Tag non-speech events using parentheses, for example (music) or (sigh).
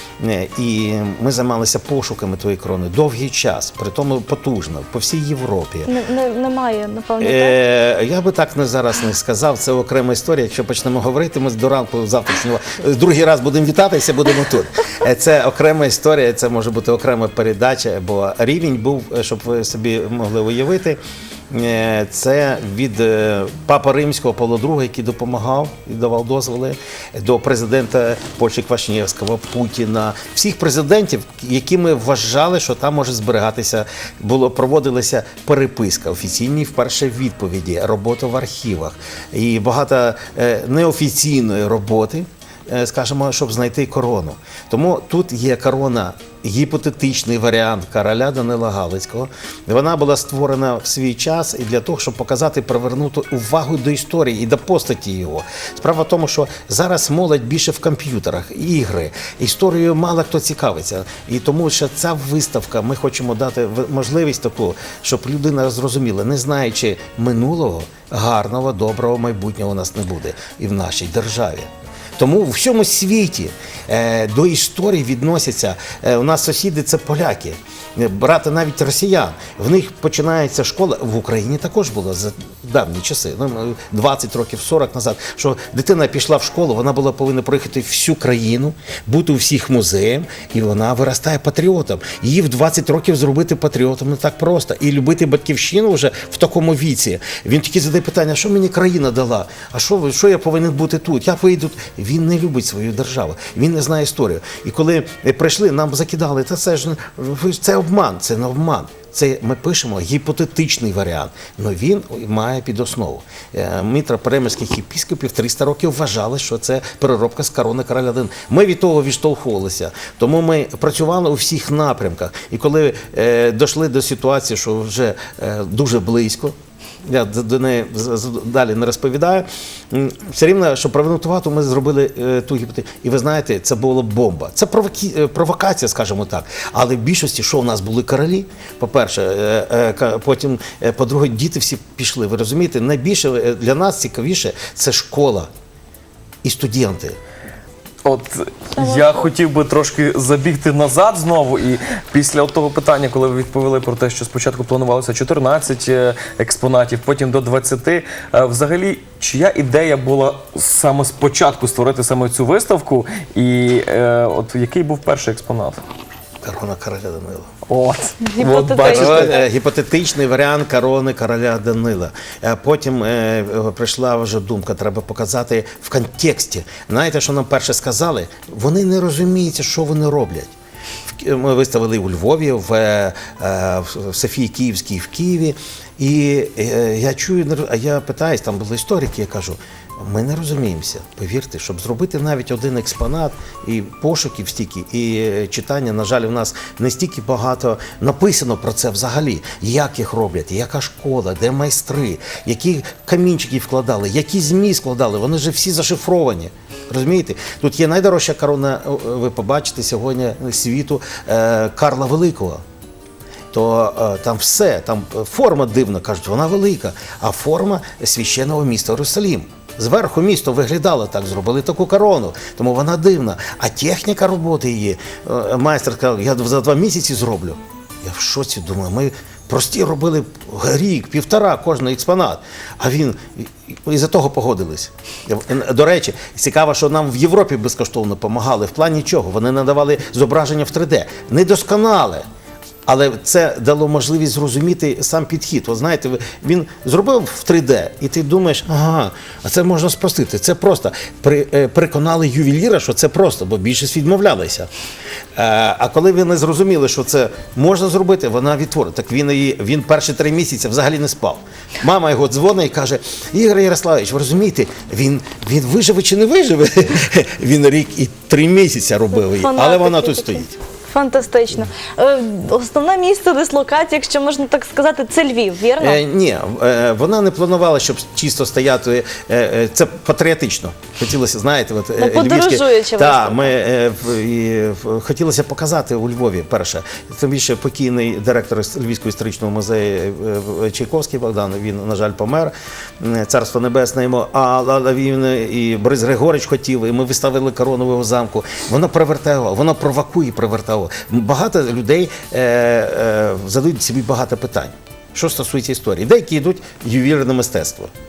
Е, І ми займалися пошуками тої корони довгий час, при тому потужно, по всій Європі. Не, не, немає, напевно, так? Е, я би так не зараз не сказав. Це окрема історія. Якщо почнемо говорити, ми до ранку завтрашнього е, другий раз будемо вітатися, будемо тут. Е, Це окрема історія, це може бути окрема передача, бо рівень був, щоб ви собі могли уявити. Е, Це від е, Папа Римського Павла II, який допомагав і давав дозволи до президента Польщі Квашнєвського, Путіна, всіх президентів, які ми вважали, що там може зберігатися, було проводилася переписка, офіційні вперше відповіді, робота в архівах і багато е, неофіційної роботи. Е, Скажімо, щоб знайти корону. Тому тут є корона, гіпотетичний варіант короля Данила Галицького. Вона була створена в свій час і для того, щоб показати, привернути увагу до історії і до постаті його. Справа в тому, що зараз молодь більше в комп'ютерах, ігри, історією мало хто цікавиться. І тому що ця виставка, ми хочемо дати можливість таку, щоб людина зрозуміла, не знаючи минулого, гарного, доброго майбутнього у нас не буде і в нашій державі. Тому в всьому світі е, до історії відносяться. Е, у нас сусіди це поляки, брати навіть росіян. В них починається школа в Україні також було за давні часи, ну, 20 років, 40 назад. Що дитина пішла в школу, вона була повинна проїхати всю країну, бути у всіх музеях, і вона виростає патріотом. Її в 20 років зробити патріотом не так просто. І любити батьківщину вже в такому віці. Він тільки задає питання, що мені країна дала? А що що я повинен бути тут? Я поїду. Він не любить свою державу, він не знає історію. І коли е, прийшли, нам закидали, та це ж- це обман, це не обман. Це ми пишемо гіпотетичний варіант, але він має під основу. Е, Митра перемирських єпіскопів 300 років вважали, що це переробка з корони короля Дин. Ми від того відштовхувалися. Тому ми працювали у всіх напрямках. І коли е, дійшли до ситуації, що вже е, дуже близько. Я до- неї далі не розповідаю. Все рівно, щоб привернути увагу, ми зробили е, ту гіпотезу. І ви знаєте, це була бомба. Це е, провокація, скажімо так. Але в більшості, що у нас були королі, по-перше, е, потім, по-друге, діти всі пішли. Ви розумієте, найбільше для нас цікавіше це школа і студенти. От я хотів би трошки забігти назад знову, і після того питання, коли ви відповіли про те, що спочатку планувалося 14 е, експонатів, потім до 20, е, взагалі, чия ідея була саме спочатку створити саме цю виставку, і е, от який був перший експонат? Корона короля Данила. От, от бачите. Е, Гіпотетичний варіант корони короля Данила. Е, Потім е, прийшла вже думка, треба показати в контексті. Знаєте, що нам перше сказали? Вони не розуміють, що вони роблять. Ми виставили у Львові, в, в Софії Київській, в Києві. І я чую, а я питаюсь, там були історики, я кажу, ми не розуміємося. Повірте, щоб зробити навіть один експонат і пошуків стільки, і е, читання, на жаль, у нас не стільки багато написано про це взагалі, як їх роблять, яка школа, де майстри, які камінчики вкладали, які змі складали, вони ж всі зашифровані. Розумієте? Тут є найдорожча корона, е, ви побачите сьогодні світу е, Карла Великого то е, там все, там е, форма дивна, кажуть, вона велика, а форма священного міста Єрусалім. Зверху місто виглядало так, зробили таку корону, тому вона дивна. А техніка роботи її, е, майстер сказав, я за два місяці зроблю. Я в шоці думаю, ми прості робили рік, півтора кожен експонат. А він і за того погодились. До речі, цікаво, що нам в Європі безкоштовно допомагали. В плані чого? Вони надавали зображення в 3D. Недосконале. Але це дало можливість зрозуміти сам підхід. От знаєте, він зробив в 3D, і ти думаєш, ага, а це можна спростити. Це просто При, е, переконали ювеліра, що це просто, бо більшість відмовлялися. Е, а коли вони зрозуміли, що це можна зробити, вона відтворила. Так він її він перші три місяці взагалі не спав. Мама його дзвонить і каже: Ігор Ярославович, ви розумієте, він, він виживе чи не виживе? (laughs) Він рік і три місяці робив її, але вона тут стоїть. Фантастично. Е, Основне місце дислокації, якщо можна так сказати, це Львів, вірно? Е, ні, е, вона не планувала, щоб чисто стояти. е, е, це патріотично. Хотілося, знаєте, от, е, Ну, подорожуючи Так, виставка. ми е, в- і, в- хотілося показати у Львові перше. Тим більше покійний директор іс- Львівського історичного музею е, Чайковський Богдан, він, на жаль, помер. Царство Небесне йому. А, але він і Борис Григорич хотів, і ми виставили коронового замку. Воно привертає, увагу, воно провокує, привертає. Увагу. Багато людей е, е, задають собі багато питань. Що стосується історії, деякі йдуть в мистецтво.